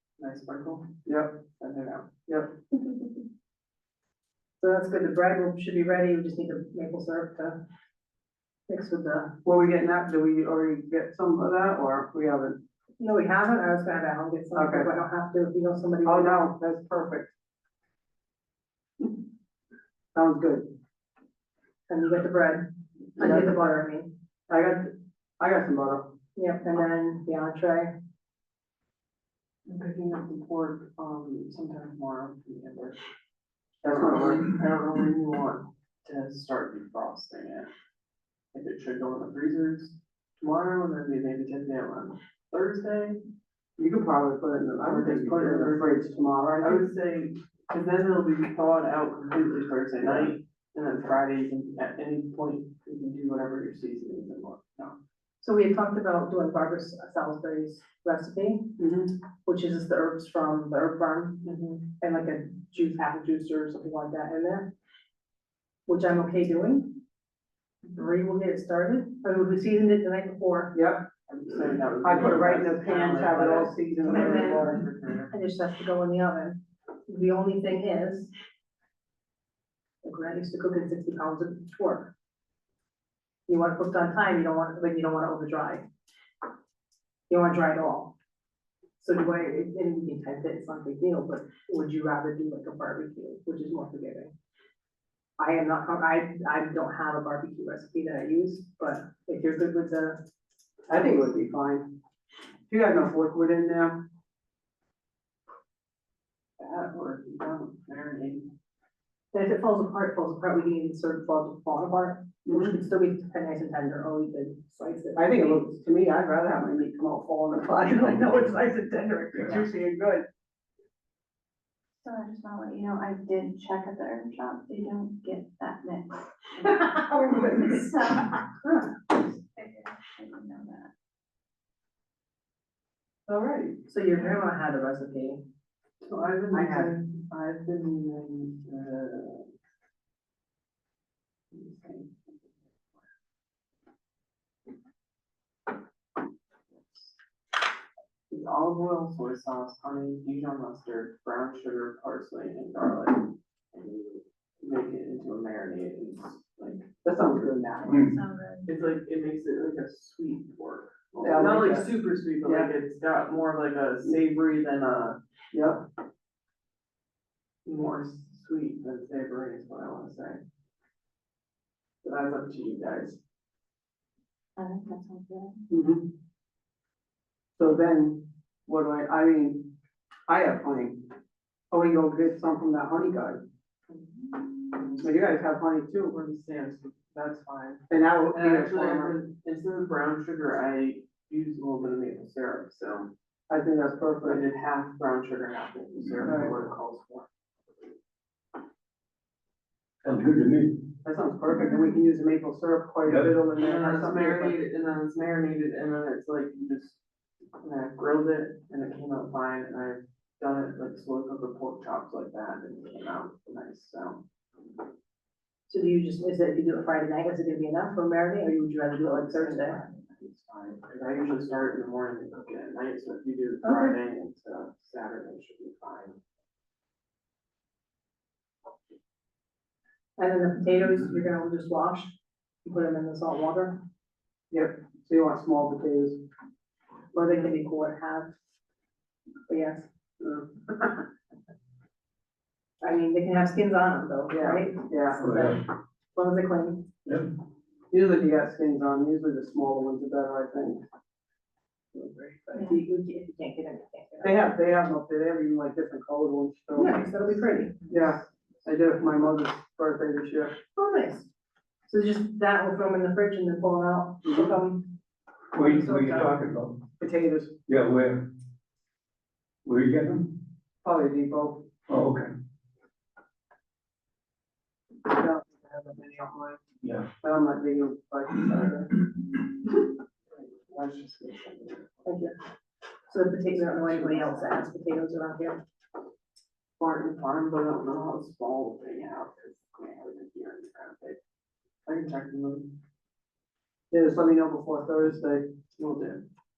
nice sparkle, yep, send it out. yep. So that's good, the bread will, should be ready, we just need the maple syrup to mix with the, Were we getting that? Did we already get some of that or we haven't? no, we haven't, I was gonna have Alan get some, Okay. but I don't have to, if you know somebody. Oh, no, that's perfect. Sounds good. And you get the bread, I get the butter, I mean, I got, I got some butter. yep, and then the entree, I'm picking up the pork, um, sometime tomorrow. from the other. That's not hard. I don't know when you want to start defrosting it. If it should go in the freezers tomorrow, and then we maybe take it out on Thursday. You could probably put it in, the- I would just put it in the fridge tomorrow. I I think would say, cause then it'll be thawed out completely Thursday night, and then Friday, you can, at any point, you can do whatever your seasoning and what, no. so we had talked about doing Barbara Salisbury's recipe, Mhm. which is the herbs from the herb farm, and like a juice, apple juice or something like that in there, which I'm okay doing. Marie will get it started, or we seasoned it the night before, Yep, I would say that would. I be put it right in the best pan, palate, have it all but- seasoned with And then- the water. Refrigerator. and it just has to go in the oven. The only thing is, like when I used to cook in sixty pounds of pork, you want it cooked on time, you don't want, it- like, you don't want it over dry. You don't want it dry at all. So do I, and you can type it, it's not a big deal, but would you rather do like a barbecue, which is more forgiving? I am not, I, I don't have a barbecue recipe that I use, but if you're good with the, I think it would be fine. If you got enough liquid in there, That or, if you don't, marinade. then if it falls apart, it falls apart, we can even serve fall, fall apart. Which Mhm. would still be nice and tender, or Oh, we could slice it. I think it looks, to me, I'd rather have my meat come out falling apart. I know it's nice and tender, it's Yeah. juicy and good. So I just wanna let you know, I did check at the herb shop, they don't get that mix. So. I did- I didn't know that. All right, So your grandma had a recipe. so I've been I have- using, I've been using, uh. let me think. It's olive oil, soy sauce, honey, Dijon mustard, brown sugar, parsley, and garlic. And you make it into a marinade, and it's like, That sounds good. that Mm. So uh, good. It's like, it makes it like a sweet pork. Yeah, I Not like like that. super sweet, but like it's got more of like a savory than a, Yep, more sweet than savory is what I wanna say. But that's up to you guys. I think that sounds good. hmm So then, what do I, I mean, I have honey. Oh, we go get some from that honey guy. So you guys have honey too, Everyone stands, that's fine. and that would be And a actually, I've farmer. been- instead of brown sugar, I use a little bit of maple syrup, so I think that's I perfect. did half brown sugar, half maple syrup, Right. for what it calls for. Sounds good to me. That sounds perfect, and we can use the maple syrup quite a Yep. bit over And there. then or it's something, but- marinated, and then it's marinated, and then it's like, you just, and I grilled it, and it came out fine, and I've done it like slow cooked with pork chops like that, and it came out nice, so. So do you just, is it, you do it Friday night, is it gonna be enough for marinade, or would you rather do it like Thursday? It's fine, 'cause I usually start in the morning and cook it at night, so if you do it Okay. Friday and uh, Saturday, it should be fine. And then the potatoes, you're gonna just wash, you put them in the salt water, Yep, so you want small potatoes. or they can be quarter half. But yes, Mm, I mean, they can have skins on them though, Yeah. right? Yeah, So that- As long as they're clean. usually if you got skins on, usually the smaller ones are better, I think. But if you, if you can't get them, you can't get They them. have, they have, them, they have even like different colored ones, so. Nice, that'll be pretty. Yeah, I did it for my mother's birthday this year. Oh, nice. So just that, we'll throw them in the fridge and then pull them out, cook 'em. What are you, what are you talking about? Potatoes, Yeah, where? Where you get them? probably Depot. Oh, okay, I don't think I have that many online, yeah. but I'm not big on spicy cider. I was just gonna say that. Thank you. So the potatoes, I don't know anybody else that has potatoes around here. Barton Farm, but I don't know how small they have, because they have it here and it's kind of big. I can check them, Yeah, just let me know before Thursday. we'll do.